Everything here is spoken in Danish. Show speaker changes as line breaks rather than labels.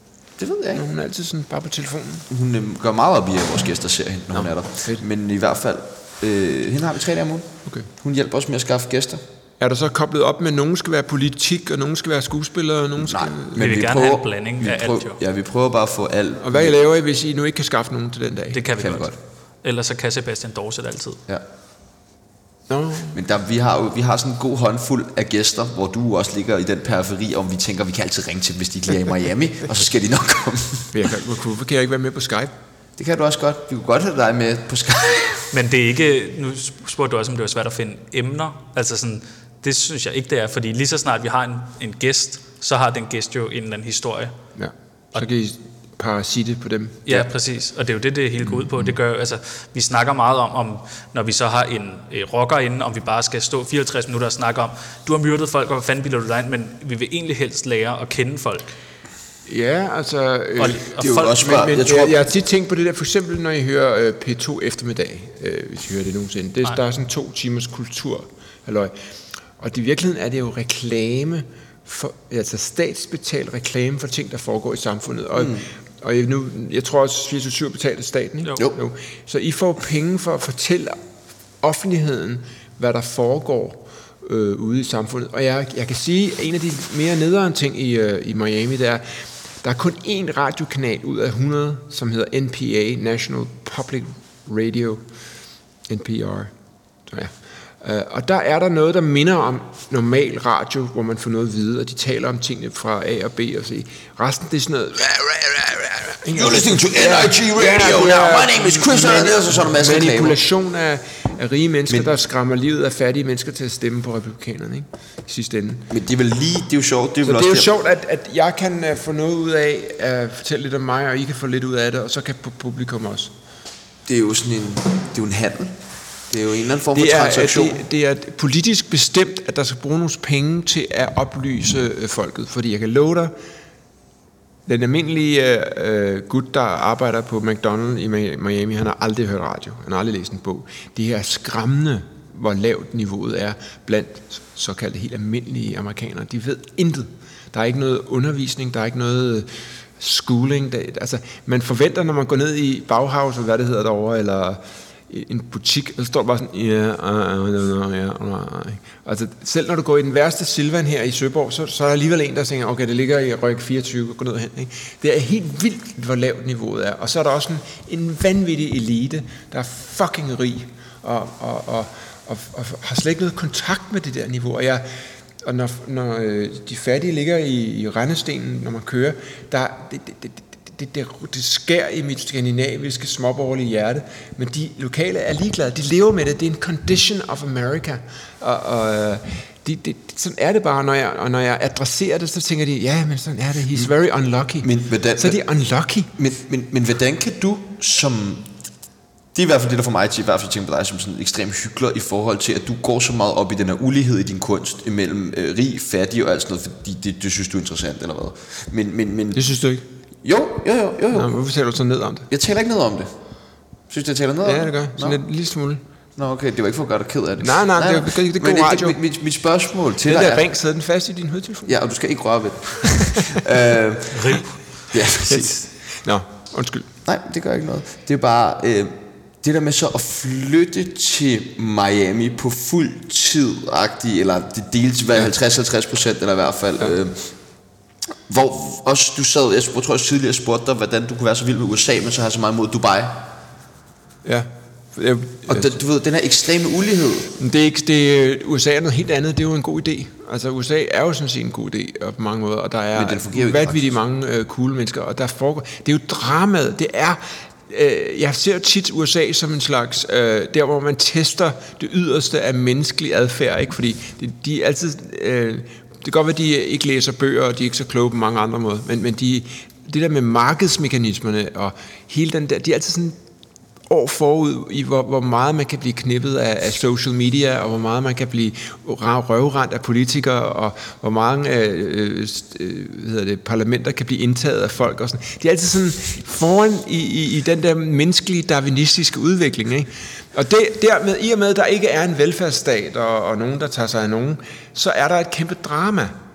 Det ved jeg ikke.
Hun er altid sådan bare på telefonen.
Hun øh, gør meget op i, at vores gæster ser hende, når hun er der. Men i hvert fald, øh, hende har vi tre dage om ugen.
Okay.
Hun hjælper os med at skaffe gæster.
Er der så koblet op med, at nogen skal være politik, og nogen skal være skuespillere, og nogen skal...
Nej, Øh, men
vil gerne have en blanding
vi
af alt,
prøver,
jo.
Ja, vi prøver bare at få alt.
Og hvad I laver I, hvis I nu ikke kan skaffe nogen til den dag?
Det kan vi
Kan vi
godt. godt. Ellers så kan Sebastian Dorset altid.
Ja.
Nå,
Men der, vi, har jo, vi har sådan en god håndfuld af gæster, hvor du også ligger i den periferi, om vi tænker, vi kan altid ringe til dem, hvis de ikke lige er i Miami, og så skal de nok komme.
men jeg kan, hvorfor kan jeg ikke være med på Skype?
Det kan du også godt. Vi kunne godt have dig med på Skype.
Men det er ikke, nu spurgte du også, om det var svært at finde emner. Altså sådan, det synes jeg ikke, det er, fordi lige så snart vi har en, en gæst, så har den gæst jo en eller anden historie.
Ja. Så kan I parasitte på dem.
Ja, præcis. Og det er jo det, det hele går ud på. Det gør, jo- altså, vi snakker meget om, om, når vi så har en øh, rocker inde, om vi bare skal stå 54 minutter og snakke om, du har myrdet folk, og hvad fanden bilder du dig ind, men vi vil egentlig helst lære at kende folk.
Ja, altså... Øh,
Og- og
jo
folk-
også
men,
bare-
men,
jeg
jeg,
tror-
tror, jeg, jeg har tit tænkt på det der, for eksempel når I hører øh, P2 eftermiddag, øh, hvis I hører det nogensinde. Det, der er sådan to timers kultur, halløj. Og i virkeligheden er det jo reklame, for, altså statsbetalt reklame for ting, der foregår i samfundet. Og, mm. og jeg, nu, jeg tror også, 24 betaler staten, ikke?
Jo.
jo. Så I får penge for at fortælle offentligheden, hvad der foregår øh, ude i samfundet. Og jeg, jeg kan sige, at en af de mere nederen ting i, øh, i Miami, det er, der er kun én radiokanal ud af 100, som hedder NPA, National Public Radio, NPR. Så ja. Øh, Og der er der noget, der minder om normal radio, hvor man får noget at vide, og de taler om tingene fra A og B og C. Resten, det er sådan noget...
You're listening to NRG Radio now. My name is Christian Anders, og så er der masser af reklamer.
Manipulation af, af rige mennesker, Men, der skræmmer livet af fattige mennesker til at stemme på republikanerne, ikke? I sidste ende.
Men det er vel lige, det er jo sjovt. Det er, vel
Så det
også
er jo
der-
sjovt, at, at jeg kan uh, få noget ud af at uh, fortælle lidt om mig, og I kan få lidt ud af det, og så kan pu- publikum også.
Det er jo sådan en, det er jo en handel. Det er jo en eller anden form for
Det er, at
transaktion.
det, det er politisk bestemt, at der skal bruge nogle penge til at oplyse øh, folket, fordi jeg kan love dig, den almindelige øh, øh, gut, der arbejder på McDonald's i Mi- Miami, han har aldrig hørt radio, han har aldrig læst en bog. Det er skræmmende, hvor lavt niveauet er blandt såkaldte helt almindelige amerikanere. De ved intet. Der er ikke noget undervisning, der er ikke noget øh, schooling. Der, altså, man forventer, når man går ned i Bauhaus, eller hvad det hedder derovre, eller i en butik, og så står der bare sådan, ja, ja, ja, ja, ja. Altså, selv når du går i den værste Silvan her i Søborg, så, så er der alligevel en, der tænker, okay, det ligger i ryg 24, gå ned hen. Ikke? Det er helt vildt, hvor lavt niveauet er. Og så er der også en, en vanvittig elite, der er fucking rig, og, og, og, og, og har slet ikke noget kontakt med det der niveau. Og jeg, og når, når øh, de fattige ligger i, i rendestenen, når man kører, der, det, det, det, det, det, det skærer i mit skandinaviske småborgerlige hjerte, men de lokale er ligeglade. De lever med det. Det er en condition of America. Og, og øh, de, de, sådan er det bare, når jeg, og når jeg adresserer det, så tænker de, ja, men sådan er det. He's very unlucky.
Men hvordan-
så er de unlucky.
Men, men, men hvordan kan du som... Det er i hvert fald det, der får mig til i hvert fald at tænke på dig som sådan en ekstrem hyggelig i forhold til, at du går så meget op i den her ulighed i din kunst imellem øh, rig, fattig og alt sådan noget, fordi det, det synes du er interessant eller hvad. Men, men, men
Det synes du ikke?
jo, jo, jo, jo,
Nå,
jo.
men hvorfor taler du så ned om det?
Jeg taler ikke noget om det. Synes du, jeg taler noget om
Ja, det gør. Sådan
Nå.
lidt, en lille smule.
Nå, okay, det var ikke for at gøre dig ked af det.
Nej, nej, det er- det er- det er
Men
god radio.
Mit, mit, mit spørgsmål til
Det
dig
der
er...
ring sidder den fast i din hovedtelefon.
Ja, og du skal ikke røre ved det. øh,
Rig.
ja, præcis.
Nå, undskyld.
Nej, det gør ikke noget. Det er bare øh, det der med så at flytte til Miami på fuld tid eller det deles hver 50-50 procent, eller i hvert fald. Øh, hvor også du sad, jeg tror også tidligere spurgte dig, hvordan du kunne være så vild med USA, men så har så meget mod Dubai.
Ja. Jeg,
Og den, du ved, den her ekstreme ulighed.
Men Det er ikke, det, USA er noget helt andet, det er jo en god idé. Altså USA er jo sådan set en god idé og på mange måder, og der
Men
er
den fungerer jo ikke
vanvittigt mange øh, cool mennesker, og der foregår, det er jo dramaet, det er, øh, jeg ser jo tit USA som en slags, øh, der hvor man tester det yderste af menneskelig adfærd, ikke? fordi de, de er altid, øh, det kan godt være, de ikke læser bøger, og de er ikke så kloge på mange andre måder, men, men de, det der med markedsmekanismerne og hele den der, de er altid sådan år forud i, hvor, hvor meget man kan blive knippet af, af social media, og hvor meget man kan blive ra- røvrendt af politikere, og hvor mange øh, øh, st- øh, hvad hedder det, parlamenter kan blive indtaget af folk. Og sådan. Det er altid sådan foran i, i, i den der menneskelige darwinistiske udvikling. Ikke? Og det, dermed, i og med, at der ikke er en velfærdsstat, og, og nogen, der tager sig af nogen, så er der et kæmpe drama.